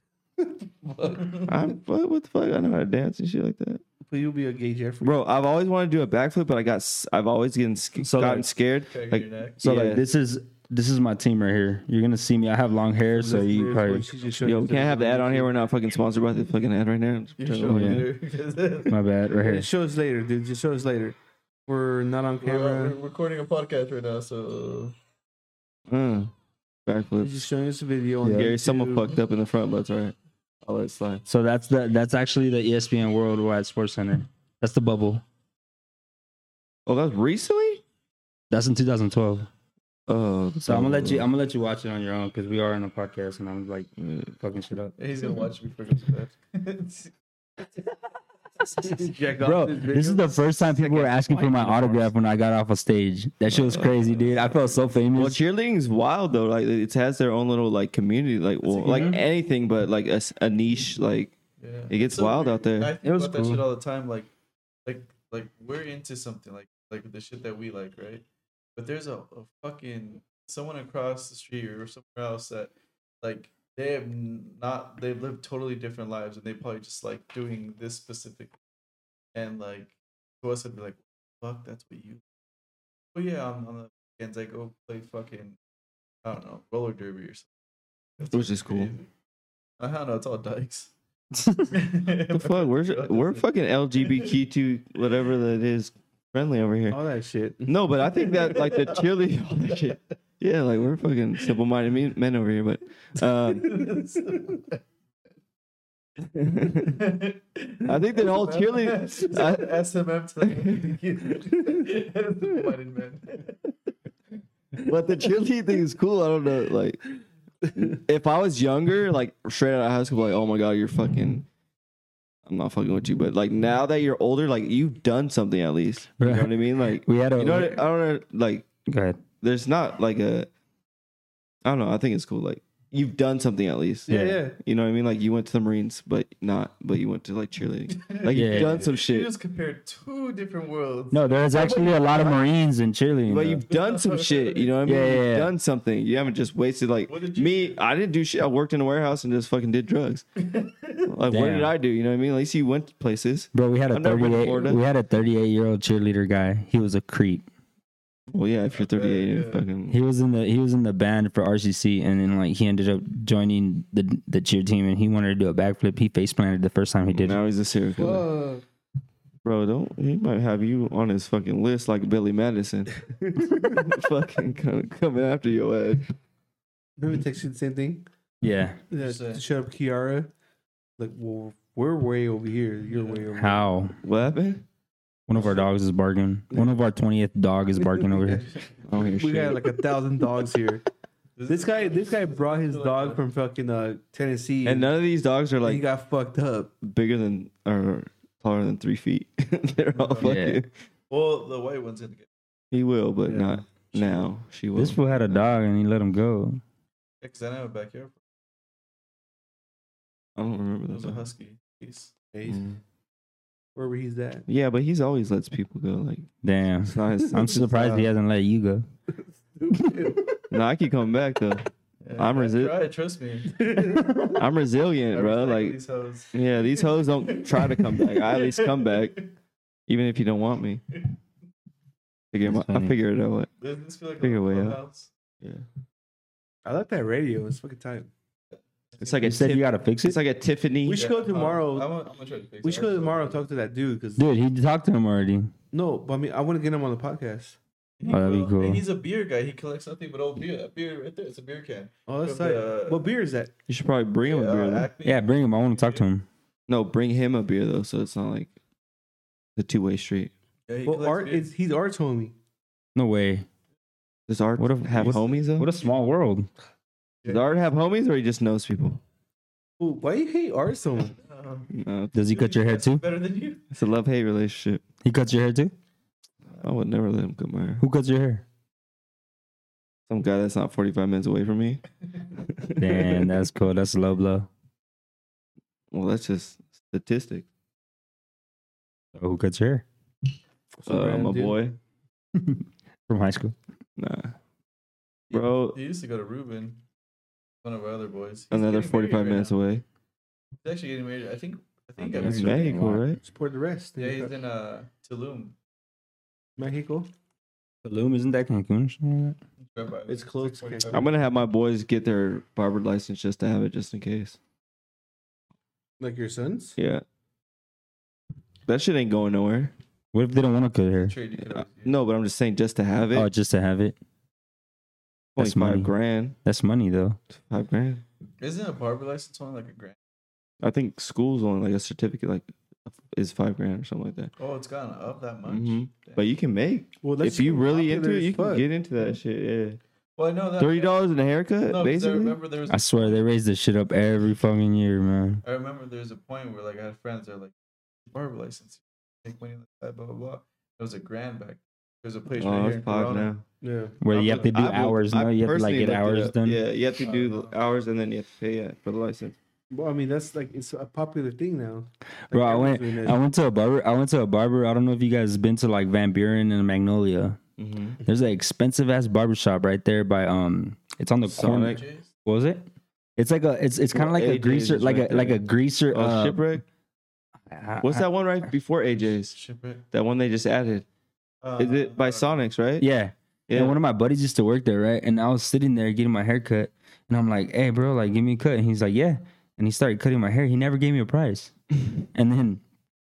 I'm but what the fuck? I know how to dance and shit like that, But you'll be a gay Jeffrey. bro. I've always wanted to do a backflip, but I got s- I've always gotten sc- So, gotten like- scared. Crack your Like neck. so Yeah. like this is this is my team right here you're gonna see me I have long hair so Listeners, you probably what she just showed yo, you we can't have the ad on here. We're not fucking sponsored by the fucking ad right now. You're Oh, showing yeah. there. my bad right here Just show us later, dude. Just show us later. We're not on We're, we're camera. recording a podcast right now, so Uh, We're backflip. just showing us a video. On Gary, YouTube. someone fucked up in the front, but it's all right. I'll let it slide. so that's the that's actually the E ESPN Worldwide Sports Center that's the bubble Oh, that's recently. that's in 2012 Oh, so I'm gonna let you I'm gonna let you watch it on your own because we are in a podcast and I'm like fucking shit up he's gonna watch me for this. Jack off Bro, this this is video. the first time people were asking for my autograph when I got off of stage. That shit was crazy, dude. I felt so Well, famous. cheerleading is wild though. Like it has their own little like community, like well, like anything, but like a, s- a niche. Like Yeah. It gets It's so wild out there. I think It was about that cool. shit all the time. Like, like, like we're into something like like the shit that we like, right? But there's a, a fucking someone across the street or somewhere else that like they have n- not they live totally different lives and they probably just like doing this specific and like to us it'd be like fuck that's what you. Oh yeah, I'm on the weekends I go play fucking I don't know roller derby or something. That's Which is cool. crazy. I don't know. It's all dykes. The fuck? We're we're fucking LGBTQ whatever that is friendly over here. all that shit. No, but I think that like the cheerleading, all that shit. Yeah, like we're fucking simple-minded men- men over here. But um, I think that whole cheerleading- I- SMM to the LGBTQ. Whited men. but the cheerleading thing is cool. I don't know. Like, if I was younger, like straight out of high school, like, oh my god, you're fucking. I'm not fucking with you, but like now that you're older, like you've done something at least. You know what I mean? Like, We had a you know, what I, I don't know. Like, go ahead. there's not like a. I don't know. I think it's cool. Like, you've done something at least. Yeah, yeah. You know what I mean? Like, you went to the Marines, but not, but you went to like cheerleading. Like, Yeah. you've done some You shit. just compared two different worlds. No, there's actually a lot of Marines in cheerleading. But though. you've done some shit, you know what I mean? Yeah, yeah, you've yeah. done something. You haven't just wasted like What did you me. I didn't do shit. I worked in a warehouse and just fucking did drugs. like what did Damn. I do? You know what I mean? At least you went places. Bro, we had a I've never been to 38. Florida. We had a 38 year old cheerleader guy. He was a creep. Well, yeah, if you're 38, you're Yeah. fucking He was in the he was in the band for RCC, and then like he ended up joining the the cheer team, and he wanted to do a backflip. He face planted the first time he did it. now he's a serial killer. Fuck. Bro, don't he might have you on his fucking list like Billy Madison. fucking come, coming after your ass. Remember texting the same thing? Yeah. Yeah, say? shut up, Kiara. Like, well, we're way over here. You're way over. How? What happened? One of our dogs is barking. One of our twentieth dog is barking over here. Oh, here. here, We shit. got like a thousand dogs here. This guy, this guy brought his dog from fucking uh, Tennessee, and none of these dogs are and he like got fucked up. bigger than or taller than three feet. They're all fucking. Well, the white one's in the He will, but Yeah. not now. She will. This fool had a dog, and he let him go. Because I didn't have a backyard. I don't It remember was that. a dog. husky. He's- Mm. Wherever he's at. Yeah, but he's always lets people go. Like Damn. it's not his. I'm surprised he hasn't let you go. no, I keep coming back though. Yeah, I'm I resi- tried, Trust me. I'm resilient, I bro. respect Like these hoes. yeah, these hoes don't try to come back. I at least come back, even if you don't want me. Figure That's my, I funny. figure it out. Doesn't this feel like Figure a way out. clubhouse? Yeah, I like that radio. It's fucking time. it's like a You said Tiff- you gotta fix it's it, like a Tiffany. We should go um, tomorrow. I'm, gonna- I'm gonna try to fix We it. should go tomorrow and talk to that dude because dude. He talked to him already. no, but I mean, I want to get him on the podcast. He Oh, that'd be will. cool. And he's a beer guy. He collects nothing but old beer. That beer right there. It's a beer can. Oh, that's From tight. the- what beer is that? You should probably bring him a Yeah, uh, beer. Though. Acme. Yeah, bring him. I want to talk to him. No, bring him a beer though, so it's not like the two way street. Yeah, he Well, collects Art beer. is he's Art's homie. No way. Does Art What a- have what's- homies though? What a small world. Does Art have homies or he just knows people? Well, why you hate Art so much? Um, No, Does he cut your hair too? Better than you. it's a love hate relationship. He cuts your hair too. I would never let him cut my hair. Who cuts your hair? Some guy that's not 45 minutes away from me. Damn, that's cool. That's a low blow. Well, that's just statistic. Oh, who cuts your hair? Some uh, random my dude. boy. From high school. Nah. Bro, He used to go to Reuben. One of our other boys. He's another getting married 45 right minutes now. away. He's actually getting married. I think. I think he got Yeah, It's he's married. married. Mexico, right? Support the rest. Yeah, he's in uh, Tulum. Mexico. Tulum, isn't that Cancun? or something like that? Right by- It's close, like 45 I'm going to have my boys get their barber license just to have it, just in case. Like your sons? Yeah. That shit ain't going nowhere. What if they don't want to cut hair? trade you could Uh, always use. No, but I'm just saying just to have it. Oh, just to have it. That's 25 money. grand. That's money though. Five grand. Isn't a barber license only like a grand? I think school's only like a certificate, like, is five grand or something like that. Oh, it's gone up that much. Mhm. Damn. But you can make. Well, if you really into it, you can fuck. get into that shit. Yeah. well, I know that Thirty dollars in a haircut, No, 'cause I basically. remember there was. I swear they raise this shit up every fucking year, man. I remember there was a point where like I had friends that were like barber license, take money like that, blah blah blah. It was a grand back. There's a place right oh, here in it's five Corona. now. Yeah. Where you I've have to looked- do I've looked- hours. No, I've you have to like personally get looked it hours up. done. Yeah, you have to Oh, do no. the hours and then you have to pay it for the license. Well, I mean, that's like it's a popular thing now. Like, Bro, I everyone's went. doing that I shit. went to a barber. I went to a barber. I don't know if you guys been to like Van Buren and Magnolia. Mm-hmm. There's an expensive ass barber shop right there by um. It's on the corner. Sonic. Jays? What was it? It's like a. It's it's kind of Well, like a AJ's greaser. is Like right a like there. a greaser. Oh, uh, shipwreck. I- What's I- that one right before AJ's? Shipwreck. That one they just added. Uh, Is it by Sonics, right? Yeah, And one of my buddies used to work there, right? And I was sitting there getting my hair cut, and I'm like, "Hey, bro, like, give me a cut." And he's like, "Yeah." And he started cutting my hair. He never gave me a price. and then